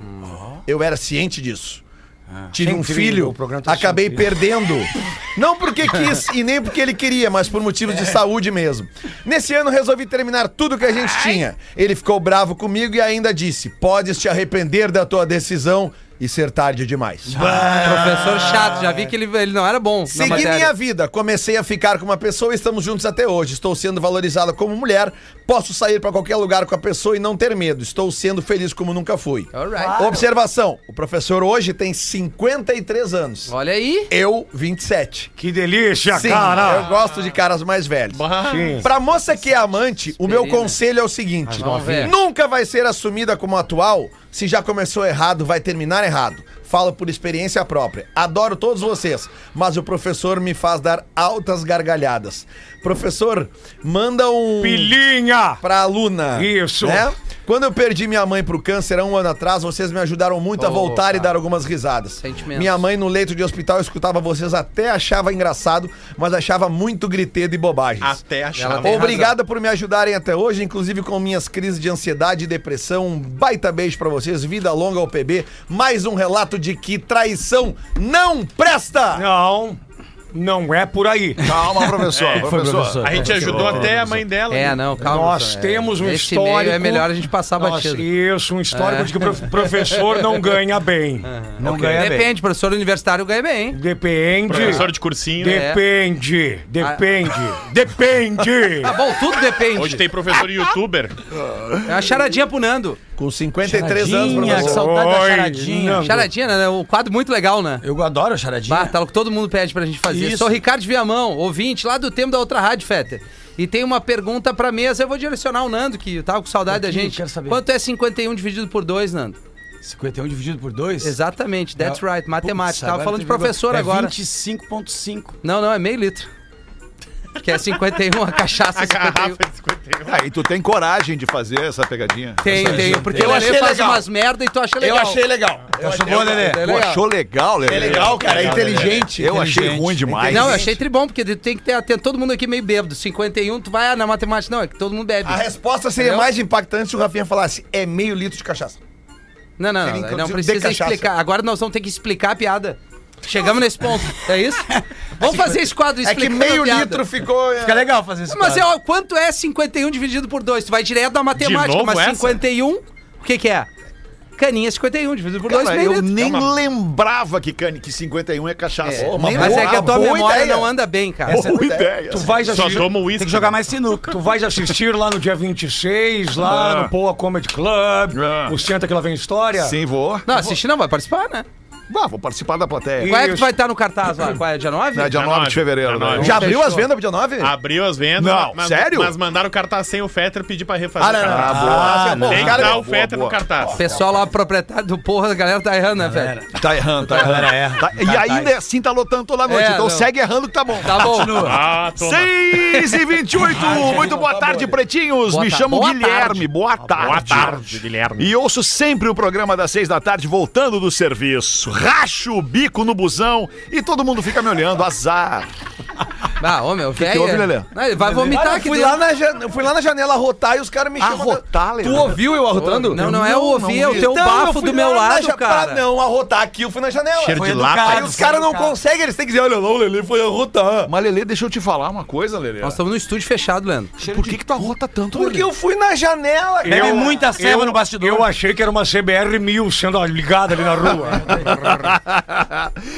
Eu era ciente disso. Tive um Ah. Sempre o filho, programa tá acabei sempre. perdendo. Não porque quis e nem porque ele queria, mas por motivos É. de saúde mesmo. Nesse ano resolvi terminar tudo que a gente tinha. Ele ficou bravo comigo e ainda disse: Podes te arrepender da tua decisão e ser tarde demais. Professor chato, já vi que ele, ele não era bom. na Segui matéria. minha vida, comecei a ficar com uma pessoa e estamos juntos até hoje. Estou sendo valorizada como mulher, posso sair pra qualquer lugar com a pessoa e não ter medo. Estou sendo feliz como nunca fui. Alright. Observação: o professor hoje tem 53 anos. Olha aí. Eu, 27. Que delícia, Sim, cara. eu gosto de caras mais velhos. Sim. Pra moça que é amante, o meu Esperina. conselho é o seguinte: vamos ver. nunca vai ser assumida como atual. Se já começou errado, vai terminar errado. Falo por experiência própria. Adoro todos vocês, mas o professor me faz dar altas gargalhadas. Professor, manda um Pilinha. pra aluna. Isso. Né? Quando eu perdi minha mãe pro câncer há um ano atrás, vocês me ajudaram muito a voltar e dar algumas risadas. Sentimentos. Minha mãe no leito de hospital escutava vocês até achava engraçado, mas achava muito gritedo e bobagens. Até achar. Ela tem Obrigado por me ajudarem até hoje, inclusive com minhas crises de ansiedade e depressão. Um baita beijo pra vocês, vida longa ao PB. Mais um relato de que traição não presta! Não, não é por aí. Calma, professor. professor. A gente ajudou até a mãe dela. É, né? não, calma. Nós professor, é. temos um Esse e-mail histórico. É melhor a gente passar Nós- batido. Isso, um histórico É. de que o prof- professor não ganha bem. Não ganha bem. Depende, professor universitário ganha bem, hein? Depende. Professor de cursinho. De- Depende. Depende. Depende. Tá bom, tudo depende. Hoje tem professor youtuber. É uma charadinha pro Nando. Com 53 anos, Charadinha, que professor. saudade da Oi, charadinha. não. Charadinha, né? Um quadro muito legal, né? Eu adoro a charadinha. Bah, tá louco, todo mundo pede pra gente fazer. Isso. Sou Ricardo Viamão, ouvinte lá do tempo da outra rádio, Fetter. E tem uma pergunta pra mesa, eu vou direcionar o Nando, que tava com saudade da Aqui, gente. quero saber. Quanto é 51 dividido por 2, Nando? 51 dividido por 2? Exatamente, that's right, matemática. É Putz, tava agora falando de tu me pegou. professor É agora. 25,5. Não, não, é meio litro. Que é 51, a cachaça é 51. Ah, e tu tem coragem de fazer essa pegadinha? Tem, tem, porque um. Eu o Lelê achei faz legal. umas merda e tu acha legal. legal. Eu achei Boa, Lelê. É Pô, legal. achou legal, Lelê? É legal, cara, é inteligente. Eu achei ruim demais. Não, eu achei tribom, porque tu tem que ter atento. Todo mundo aqui meio bêbado. 51, tu vai ah, na matemática. Não, é que todo mundo bebe. A resposta seria Entendeu? mais impactante se o Rafinha falasse: é meio litro de cachaça. Não, não, Ele não. Não, introduziu de precisa cachaça. explicar. Agora nós vamos ter que explicar a piada. Chegamos nesse ponto. É isso? Vamos fazer esse quadro É que explicando meio a piada. litro ficou. é, Fica legal fazer isso. Mas é, um ó, quanto é 51 dividido por 2? Tu vai direto da matemática, novo mas essa? 51, o que que é? Caninha 51, dividido por Cara, eu 2 meio litro. nem É uma- lembrava que, cane, que 51 é cachaça. É, Ô, uma mas boa- é que a tua boa memória ideia. não anda bem, cara. boa ideia. Tu vais Só assistir. toma uísque. Tem que jogar mais sinuca. Tu vais assistir lá no dia 26, lá Ah. no Poa Comedy Club, Ah. o Senta que lá vem história. Sim, vou. Não, assistir não, vai participar, né? Ah, vou participar da plateia. Qual é que Isso. vai estar no cartaz lá? Qual é? Dia 9? Não, é dia Dia 9 de nove, fevereiro. dia né? nove. Ah, Já abriu fechou. as vendas pro dia 9? Abriu as vendas. Não, mas, sério? Mas mandaram o cartaz sem o Fetter pedir pra refazer. Ah, não, o não, não. cartaz. Ah, boa. é não. Tem que Cara, dar boa, o Fetter boa. no cartaz. Pessoal lá, proprietário do porra, a galera tá errando, né, velho? Tá errando, tá errando. Tá- e ainda assim tá lotando toda noite. É, então não. segue errando que tá bom. Tá bom. Ah, 6 e 28 Muito boa tarde, pretinhos. Boa Me ta- chamo boa Guilherme. Boa tarde. Boa tarde, Guilherme. E ouço sempre o programa das seis da tarde voltando do serviço. Racho o bico no busão e todo mundo fica me olhando. Azar. Ah, ô meu, velho. houve, Lelê? Não, Ele vai vomitar Cara, eu aqui fui dentro. lá, na jan- eu fui lá na janela arrotar e os caras me chamam. Arrotar, Tu ouviu eu arrotando? Não, não é o ouvir, é o um teu Então, eu bafo fui do meu lá na lado, ja- Pra cara. não arrotar aqui, eu fui na janela. Cheiro Foi de educado. lata. Aí os caras não conseguem, eles têm que dizer, olha lá, o Lelê foi arrotar. Mas, Lelê, deixa eu te falar uma coisa, Lelê. Nós estamos no estúdio fechado, Leandro. Por que, que tu arrota tanto, Porque eu fui na janela, cara. Bebe muita serva eu- no bastidor. Eu achei que era uma CBR 1000 sendo ligada ali na rua.